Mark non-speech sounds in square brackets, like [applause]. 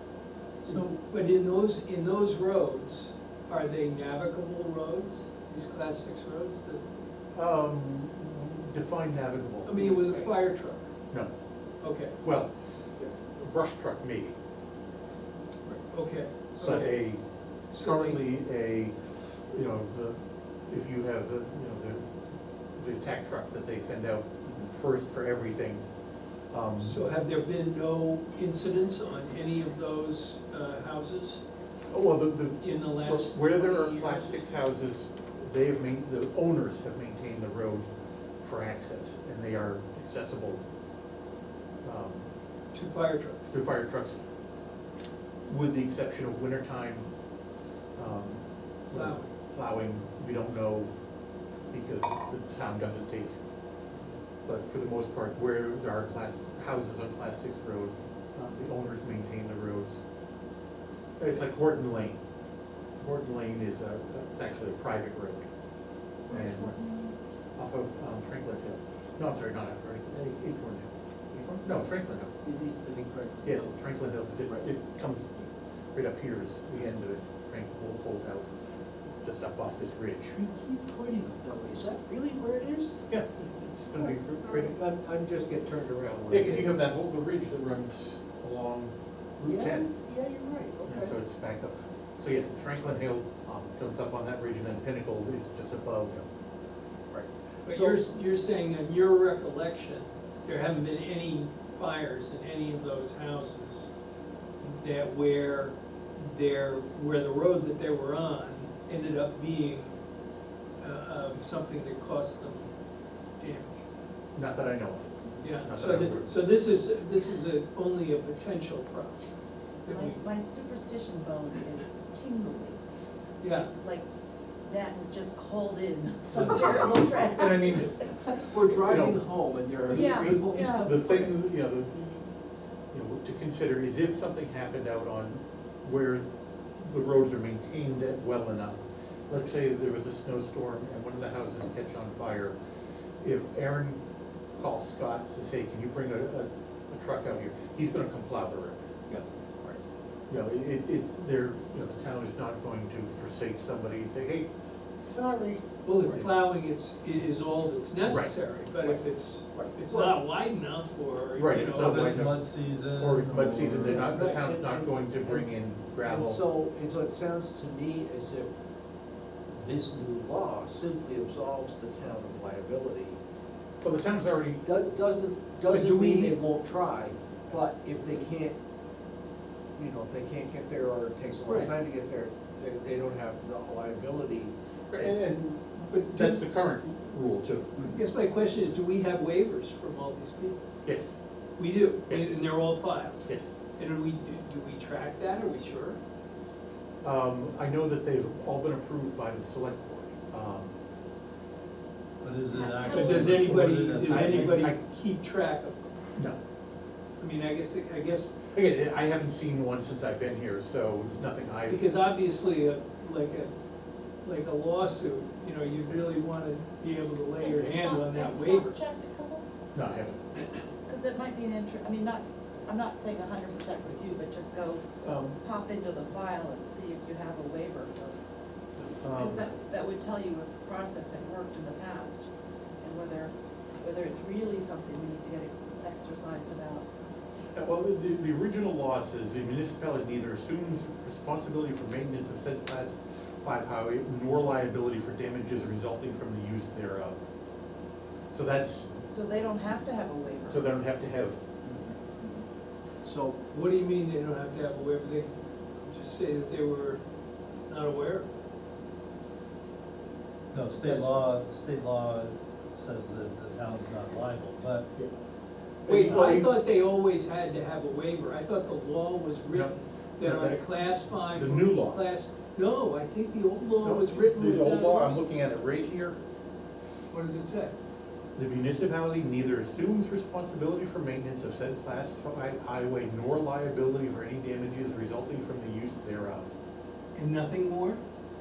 So, but in those, in those roads, are they navigable roads, these class six roads that, Um, define navigable. I mean, with a fire truck? No, Okay, well, a brush truck maybe, okay. but okay. a, So they- currently a, you know, the, if you have the, you know, the, the tack truck that they send out first for everything. um, So have there been no incidents on any of those uh, houses oh, Well, the, the, in the last where there are 20 class years? six houses, they have main, the owners have maintained the road for access, and they are accessible, um, Two fire trucks? through fire trucks, with the exception of wintertime. um, Plowing. Plowing, we don't know, because the town doesn't take. But for the most part, where there are class, houses on class six roads, um, the owners maintain the roads. It's like Horton Lane. Horton Lane is a, it's actually a private road. And Off of um, Franklin Hill. No, I'm sorry, not off Franklin, eh, Acorn Hill. Acorn? No, Franklin Hill. It needs to be corrected. Yes, it's Franklin Hill, 'cause it, it comes right up here is the end of it, Frank Wolf's old house. It's just up off this ridge. We keep pointing it that way, is that really where it is? Yeah, it's gonna be right, up- I'm, I'm just get turned around. when I yeah, cause get- you have that whole, the ridge that runs along Route Yeah, ten. yeah, you're right, And so okay. it's back up. So yes, it's Franklin Hill, um, comes up on that ridge and then Pinnacle is just above. Right. But So- you're, you're saying on your recollection, there haven't been any fires in any of those houses that where there, where the road that they were on ended up being, uh, um, something that cost them damage? Not that I know of. [laughs] Yeah, Not so that I'm that- aware of. so this is, this is a, only a potential problem. that we- My my superstition bone is tingling, Yeah, like that has just called in [laughs] some [laughs] terrible And I tragedy. mean, We're You driving know, home and there are three Yeah, homes yeah. up The there. thing, you know, the, you know, to consider is if something happened out on where the roads are maintained at well enough. Let's say there was a snowstorm and one of the houses catch on fire. If Aaron calls Scott, says, hey, can you bring a, a, a truck out here? He's gonna come plow the road. Yeah. Right. You know, it- it, it's, there, you know, the town is not going to forsake somebody and say, hey, sorry. well, if Right. plowing it's, it is all that's necessary, but if it's, Right. it's not wide enough or, you know. Right, it's not this- wide It's enough. mud season. Or it's mud season, they're or- not, the Right, town's and- not and- going to bring in gravel. And so, and so it sounds to me as if this new law simply absolves the town of liability. Well, the town's already, Do- Doesn't, do doesn't we- mean they won't try, but if they can't, you know, if they can't get there or it takes a long Right. time to get there, they, they don't have the liability. and, and But that's do, the current rule too. I guess my question is, do we have waivers from all these people? Yes, We do, and Yes. and they're all filed. yes. And do we, do we track that, are we sure? Um, I know that they've all been approved by the select board. Um, But is it But actually? But does anybody, recorded as does a- I- anybody I- keep track of, No, them? I mean, I guess, I guess, again, I haven't seen one since I've been here, so it's nothing I, because obviously, a- like a, like a lawsuit, you know, you'd really wanna be able to lay your hand on that waiver. Have you stopped- have you stopped checked a couple? no, I haven't. Because it might be an inter, I mean, not, I'm not saying hundred percent review, but just go Um, pop into the file and see if you have a waiver for. Because um, that, that would tell you if the process had worked in the past and whether, whether it's really something we need to get ex- exercised about. Yeah, Uh, Well, the, the original law says the municipality neither assumes responsibility for maintenance of said class five highway nor liability for damages resulting from the use thereof. So that's, So they don't have to have a waiver. so they don't have to have, Mm-hmm, So What do you mean they don't have to have a waiver, they just say that they were not aware? No, state law, state law says that the town's not liable, but Wait, Well, I you- thought they always had to have a waiver, I thought the law was written that No, on a that- class five. the new law. Class, no, I think the old law was written. The old without a law, I'm waiver. looking at it right here, What does it say? the municipality neither assumes responsibility for maintenance of said class five highway nor liability for any damages resulting from the use thereof. And nothing more?